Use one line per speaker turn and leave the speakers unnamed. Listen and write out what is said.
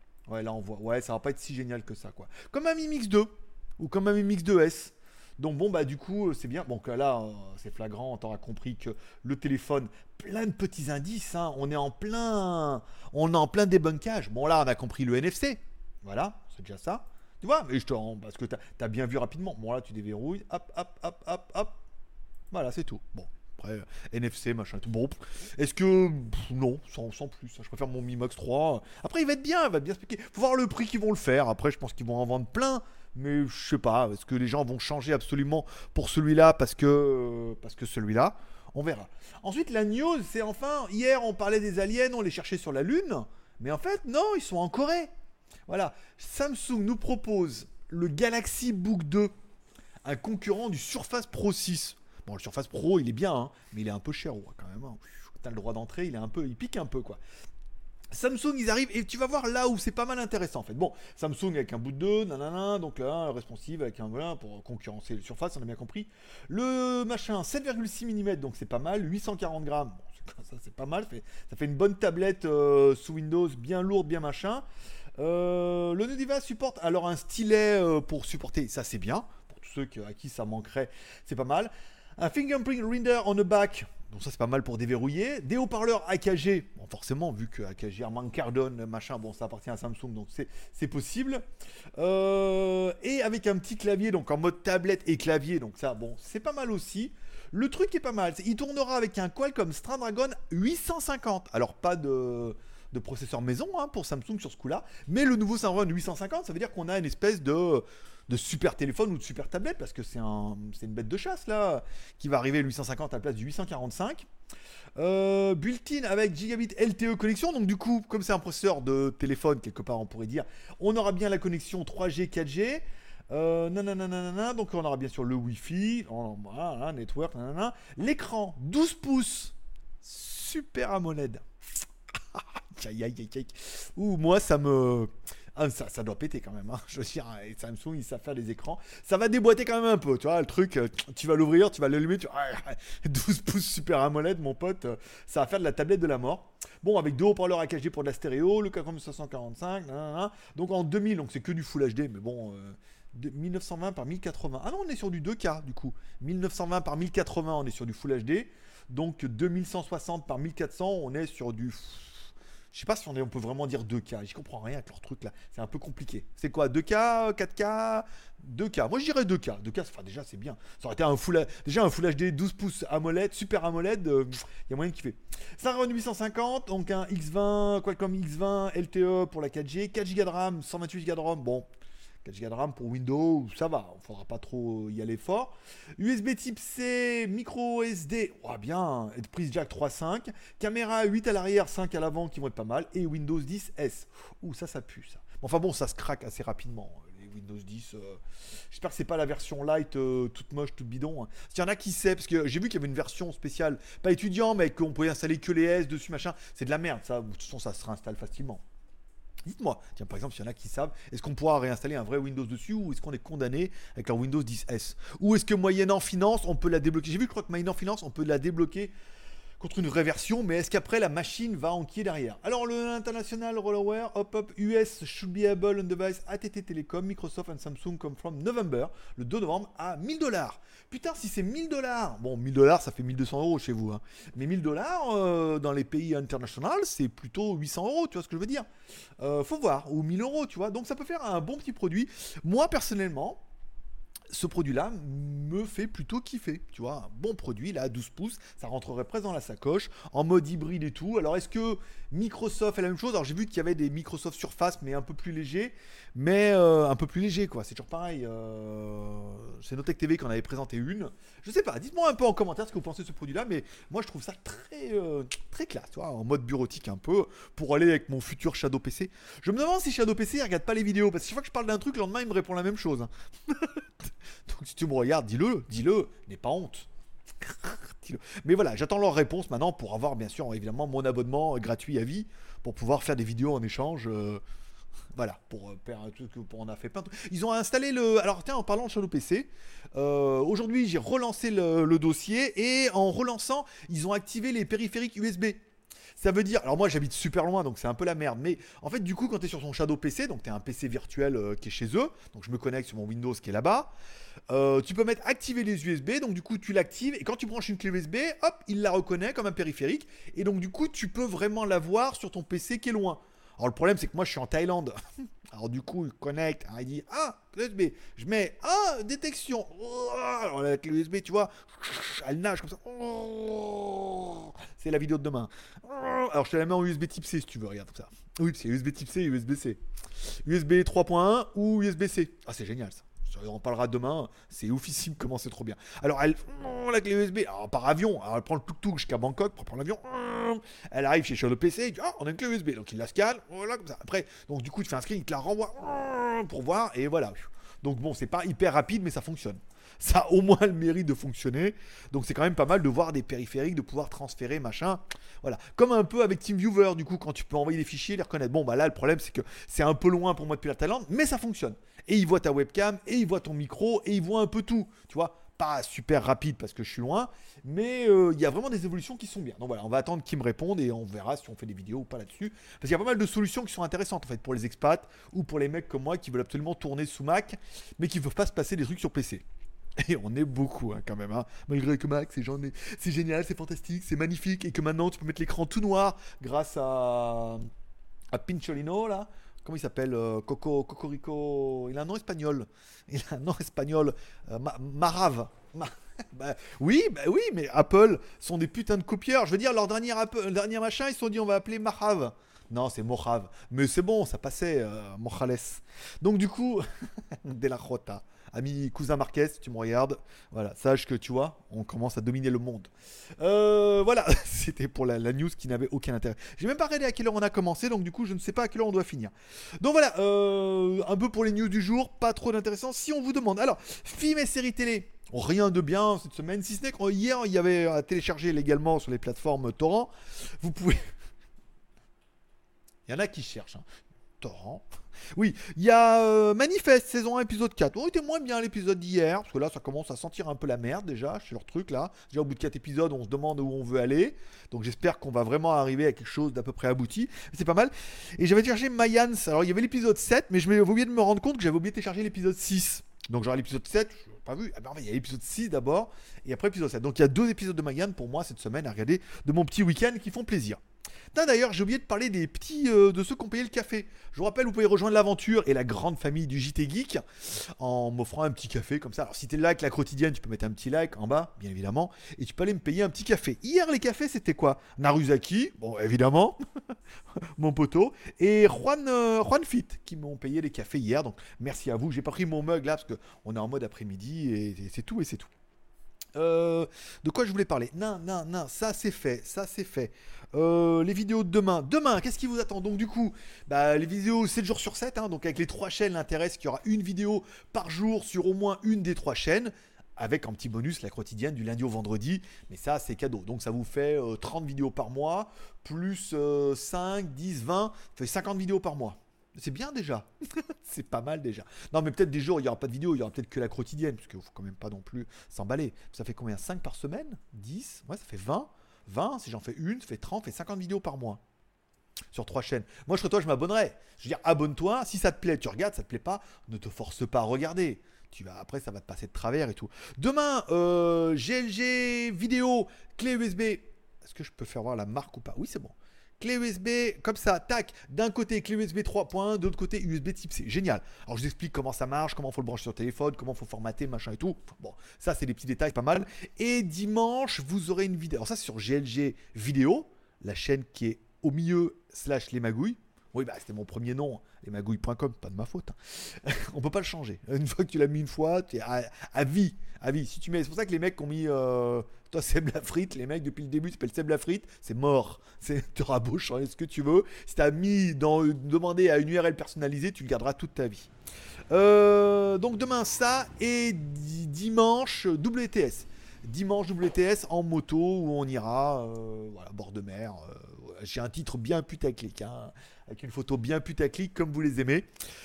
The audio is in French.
Ouais, là on voit. Ouais, ça va pas être si génial que ça, quoi. Comme un Mi Mix 2 ou comme un Mi Mix 2S. Donc bon bah du coup euh, c'est bien. Bon là euh, c'est flagrant, on t'aura compris que le téléphone, plein de petits indices. Hein. On est en plein, on est en plein débunkage. Bon là on a compris le NFC. Voilà, c'est déjà ça. Tu vois, mais je te parce que tu as, bien vu rapidement. Bon là tu déverrouilles, hop hop hop hop hop. Voilà c'est tout. Bon. Après, NFC, machin, tout. Bon, est-ce que. non, sans, sans, plus. Je préfère mon Mi Max 3. Après, il va être bien, il va bien expliquer. Faut voir le prix qu'ils vont le faire. Après, je pense qu'ils vont en vendre plein mais je sais pas, est-ce que les gens vont changer absolument pour celui-là parce que, parce que celui-là? On verra. Ensuite, la news, c'est enfin, hier on parlait des aliens, on les cherchait sur la Lune, mais en fait, non, ils sont en Corée. Voilà, Samsung nous propose le Galaxy Book 2, un concurrent du Surface Pro 6. Bon, le Surface Pro, il est bien, hein, mais il est un peu cher, quand même. Hein. T'as le droit d'entrer, il est un peu, il pique un peu, quoi. Samsung, ils arrivent et tu vas voir là où c'est pas mal intéressant en fait. Bon, Samsung avec un bout de 2, nanana, donc là, responsive avec un voilà pour concurrencer le surface, on a bien compris. Le machin 7,6 mm, donc c'est pas mal, 840 grammes, ça c'est pas mal, ça fait une bonne tablette euh, sous Windows, bien lourde, bien machin. Euh, le Nodiva supporte alors un stylet euh, pour supporter, ça c'est bien, pour tout ceux à qui ça manquerait, c'est pas mal. Un fingerprint reader on the back, donc ça c'est pas mal pour déverrouiller. Des haut-parleurs AKG, bon forcément vu que AKG, Armand Cardone, machin, bon ça appartient à Samsung donc c'est possible. Euh, et avec un petit clavier, donc en mode tablette et clavier, donc ça bon c'est pas mal aussi. Le truc est pas mal, il tournera avec un Qualcomm Snapdragon 850. Alors pas de de processeur maison hein, pour Samsung sur ce coup-là. Mais le nouveau Snapdragon 850, ça veut dire qu'on a une espèce de, de super téléphone ou de super tablette, parce que c'est un, une bête de chasse là, qui va arriver le 850 à la place du 845. Euh, built-in avec gigabit LTE connexion, donc du coup, comme c'est un processeur de téléphone, quelque part on pourrait dire, on aura bien la connexion 3G, 4G. Euh, nanana, donc on aura bien sûr le Wi-Fi, network, l'écran 12 pouces, super AMOLED. Ouh, moi, ça me. Ah, ça, ça, doit péter quand même. Hein. Je veux dire, Samsung, ils savent faire des écrans. Ça va déboîter quand même un peu. Tu vois, le truc, euh, tu vas l'ouvrir, tu vas l'allumer. Tu... 12 pouces Super AMOLED, mon pote. Euh, ça va faire de la tablette de la mort. Bon, avec deux haut-parleurs AKG pour de la stéréo, le Qualcomm 545. Donc en 2000, donc c'est que du Full HD, mais bon. 1920 euh, par 1080. Ah non, on est sur du 2K du coup. 1920 par 1080, on est sur du Full HD. Donc 2160 par 1400, on est sur du je sais pas si on, on peut vraiment dire 2K. J'y comprends rien avec leur truc là. C'est un peu compliqué. C'est quoi 2K, 4K 2K. Moi je dirais 2K. 2K, enfin, déjà c'est bien. Ça aurait été un full, déjà un Full HD 12 pouces AMOLED, super AMOLED. Il euh, y a moyen de kiffer. Snapdragon 850, donc un X20, Qualcomm X20 LTE pour la 4G, 4 Go de RAM, 128 Go de RAM. Bon, 4 Go de RAM pour Windows, ça va, il faudra pas trop y aller fort. USB type C, micro SD, oh, bien, et prise jack 3.5, caméra 8 à l'arrière, 5 à l'avant qui vont être pas mal, et Windows 10 S. Ouh, ça, ça pue ça. Enfin bon, ça se craque assez rapidement. Euh, les Windows 10, euh. j'espère que c'est pas la version light euh, toute moche, toute bidon. Hein. S'il y en a qui sait, parce que j'ai vu qu'il y avait une version spéciale, pas étudiant, mais qu'on pouvait installer que les S dessus, machin, c'est de la merde, ça. De toute façon, ça se réinstalle facilement. Dites-moi, tiens, par exemple, s'il y en a qui savent, est-ce qu'on pourra réinstaller un vrai Windows dessus ou est-ce qu'on est condamné avec un Windows 10S Ou est-ce que moyennant finance, on peut la débloquer? J'ai vu, je crois que moyennant finance, on peut la débloquer contre une vraie version, mais est-ce qu'après la machine va enquiller derrière? Alors le International Rollaware Hop Hop US should be able on device ATT Telecom, Microsoft and Samsung come from November, le 2 novembre à 1000 dollars. Putain, si c'est 1000 dollars, bon 1000 dollars ça fait 1200 euros chez vous, hein. mais 1000 dollars euh, dans les pays internationaux c'est plutôt 800 euros, tu vois ce que je veux dire? Euh, Faut voir, ou 1000 euros, tu vois, donc ça peut faire un bon petit produit. Moi personnellement, ce produit-là me fait plutôt kiffer. Tu vois, un bon produit, là, 12 pouces, ça rentrerait presque dans la sacoche, en mode hybride et tout. Alors, est-ce que Microsoft fait la même chose? Alors, j'ai vu qu'il y avait des Microsoft Surface, mais un peu plus léger, mais euh, un peu plus léger, quoi. C'est toujours pareil. Euh, c'est Notech TV qu'on avait présenté une. Je sais pas, dites-moi un peu en commentaire ce que vous pensez de ce produit-là, mais moi, je trouve ça très, euh, très classe, tu vois, en mode bureautique un peu, pour aller avec mon futur Shadow PC. Je me demande si Shadow PC, il regarde pas les vidéos, parce que chaque fois que je parle d'un truc, le lendemain, il me répond la même chose. Hein. Donc si tu me regardes, dis-le, dis-le, n'aie pas honte. Mais voilà, j'attends leur réponse maintenant pour avoir bien sûr évidemment mon abonnement gratuit à vie pour pouvoir faire des vidéos en échange. Euh, voilà, pour, euh, faire truc, pour en a fait plein. Ils ont installé le. Alors tiens, en parlant de Shadow PC, aujourd'hui j'ai relancé le, dossier et en relançant, ils ont activé les périphériques USB. Ça veut dire, alors moi j'habite super loin donc c'est un peu la merde, mais en fait du coup quand tu es sur ton Shadow PC, donc tu as un PC virtuel qui est chez eux, donc je me connecte sur mon Windows qui est là-bas, euh, tu peux mettre activer les USB, donc du coup tu l'actives et quand tu branches une clé USB, hop, il la reconnaît comme un périphérique et donc du coup tu peux vraiment la voir sur ton PC qui est loin. Alors le problème c'est que moi je suis en Thaïlande. Alors du coup il connecte, il dit ah USB, je mets ah détection. Alors la clé USB tu vois, elle nage comme ça. C'est la vidéo de demain. Alors je te la mets en USB type C si tu veux, regarde ça. Oui c'est USB type C et USB C. USB 3.1 ou USB C. Ah c'est génial ça on en parlera demain, c'est oufissime comment c'est trop bien. Alors elle, la clé USB, alors par avion, alors elle prend le tuk-tuk jusqu'à Bangkok pour prendre l'avion, elle arrive chez le PC, il dit, ah, on a une clé USB, donc il la scanne, voilà comme ça. Après, donc du coup tu fais un screen, il te la renvoie pour voir, et voilà. Donc bon, c'est pas hyper rapide, mais ça fonctionne. Ça a au moins le mérite de fonctionner. Donc c'est quand même pas mal de voir des périphériques, de pouvoir transférer, machin. Voilà. Comme un peu avec TeamViewer, du coup, quand tu peux envoyer des fichiers, les reconnaître. Bon, bah là, le problème, c'est que c'est un peu loin pour moi depuis la Thaïlande, mais ça fonctionne et il voit ta webcam, et il voit ton micro, et il voit un peu tout. Tu vois, pas super rapide parce que je suis loin, mais euh, il y a vraiment des évolutions qui sont bien. Donc voilà, on va attendre qu'ils me répondent et on verra si on fait des vidéos ou pas là-dessus. Parce qu'il y a pas mal de solutions qui sont intéressantes en fait pour les expats ou pour les mecs comme moi qui veulent absolument tourner sous Mac, mais qui ne peuvent pas se passer des trucs sur PC. Et on est beaucoup hein, quand même. Hein. Malgré que Max, c'est génial, c'est fantastique, c'est magnifique. Et que maintenant tu peux mettre l'écran tout noir grâce à, à Pincholino là. Comment il s'appelle euh, Coco, Cocorico? Il a un nom espagnol. Il a un nom espagnol. Euh, Marave. Bah, oui, bah oui, mais Apple sont des putains de copieurs. Je veux dire, leur dernier, dernier machin, ils se sont dit on va appeler Marave. Non, c'est Mojave. Mais c'est bon, ça passait, euh. Donc du coup, de la Jota ami cousin Marquez, tu me regardes, voilà, sache que tu vois, on commence à dominer le monde. Euh, voilà, c'était pour la, news qui n'avait aucun intérêt. J'ai même pas regardé à quelle heure on a commencé, donc du coup, je ne sais pas à quelle heure on doit finir. Donc voilà, euh, un peu pour les news du jour, pas trop d'intéressant. Si on vous demande, alors, films et séries télé. Rien de bien cette semaine, si ce n'est qu'hier il y avait à télécharger légalement sur les plateformes torrent. Vous pouvez. Il y en a qui cherchent. Hein. Torrent. Oui, il y a euh, Manifest, saison 1, épisode 4. On était moins bien l'épisode d'hier, parce que là, ça commence à sentir un peu la merde déjà, chez leur truc là. Déjà, au bout de 4 épisodes, on se demande où on veut aller. Donc, j'espère qu'on va vraiment arriver à quelque chose d'à peu près abouti. C'est pas mal. Et j'avais téléchargé Mayans. Alors, il y avait l'épisode 7, mais je m'avais oublié de me rendre compte que j'avais oublié de télécharger l'épisode 6. Donc, genre l'épisode 7, je pas vu. Ah ben, il y a l'épisode 6 d'abord, et après l'épisode 7. Donc, il y a deux épisodes de Mayans pour moi cette semaine à regarder de mon petit week-end qui font plaisir. D'ailleurs, j'ai oublié de parler des petits, euh, de ceux qui ont payé le café. Je vous rappelle, vous pouvez rejoindre l'aventure et la grande famille du JT Geek en m'offrant un petit café comme ça. Alors, si t'es là avec la quotidienne, tu peux mettre un petit like en bas, bien évidemment, et tu peux aller me payer un petit café. Hier, les cafés, c'était quoi? Naruzaki, bon, évidemment, mon poteau, et Juan, euh, Juan Fit qui m'ont payé les cafés hier. Donc, merci à vous. J'ai pas pris mon mug là parce qu'on est en mode après-midi et c'est tout et c'est tout. Euh, de quoi je voulais parler Non, non, non, ça c'est fait, ça c'est fait. Euh, les vidéos de demain. Demain, qu'est-ce qui vous attend Donc du coup, bah, les vidéos 7 jours sur 7, hein, donc avec les trois chaînes, l'intérêt c'est qu'il y aura une vidéo par jour sur au moins une des trois chaînes avec un petit bonus la quotidienne du lundi au vendredi. Mais ça, c'est cadeau. Donc ça vous fait 30 euh, vidéos par mois, plus 5, 10, 20, ça fait 50 vidéos par mois. C'est bien déjà. c'est pas mal déjà. Non, mais peut-être des jours, il n'y aura pas de vidéo, il y aura peut-être que la quotidienne, parce qu'il faut quand même pas non plus s'emballer. Ça fait combien? 5 par semaine? 10 Ouais, ça fait 20. 20, si j'en fais une, ça fait 30, ça fait 50 vidéos par mois. Sur trois chaînes. Moi, je serais toi, je m'abonnerais. Je veux dire, abonne-toi. Si ça te plaît, tu regardes. Ça te plaît pas, ne te force pas à regarder. Tu vas, après, ça va te passer de travers et tout. Demain, euh, GLG vidéo, clé USB. Est-ce que je peux faire voir la marque ou pas? Oui, c'est bon. Clé USB, comme ça, tac, d'un côté clé USB 3.1, de l'autre côté USB type C. Génial. Alors je vous explique comment ça marche, comment faut le brancher sur le téléphone, comment faut formater, machin et tout. Bon, ça c'est des petits détails, pas mal. Et dimanche, vous aurez une vidéo. Alors ça c'est sur GLG Vidéo, la chaîne qui est au milieu slash les magouilles. Oui, bah, c'était mon premier nom, lesmagouilles.com, pas de ma faute. Hein. On peut pas le changer. Une fois que tu l'as mis une fois, tu es à, vie. À vie. Si tu mets, c'est pour ça que les mecs ont mis euh, toi Seb la frite, les mecs depuis le début s'appellent Seb la frite, c'est mort. Tu auras beau changer ce que tu veux? Si tu as mis dans demander à une URL personnalisée, tu le garderas toute ta vie. Euh, donc demain ça et dimanche WTS. Dimanche WTS en moto où on ira euh, voilà, bord de mer. J'ai un titre bien putaclic. Hein avec une photo bien putaclic comme vous les aimez.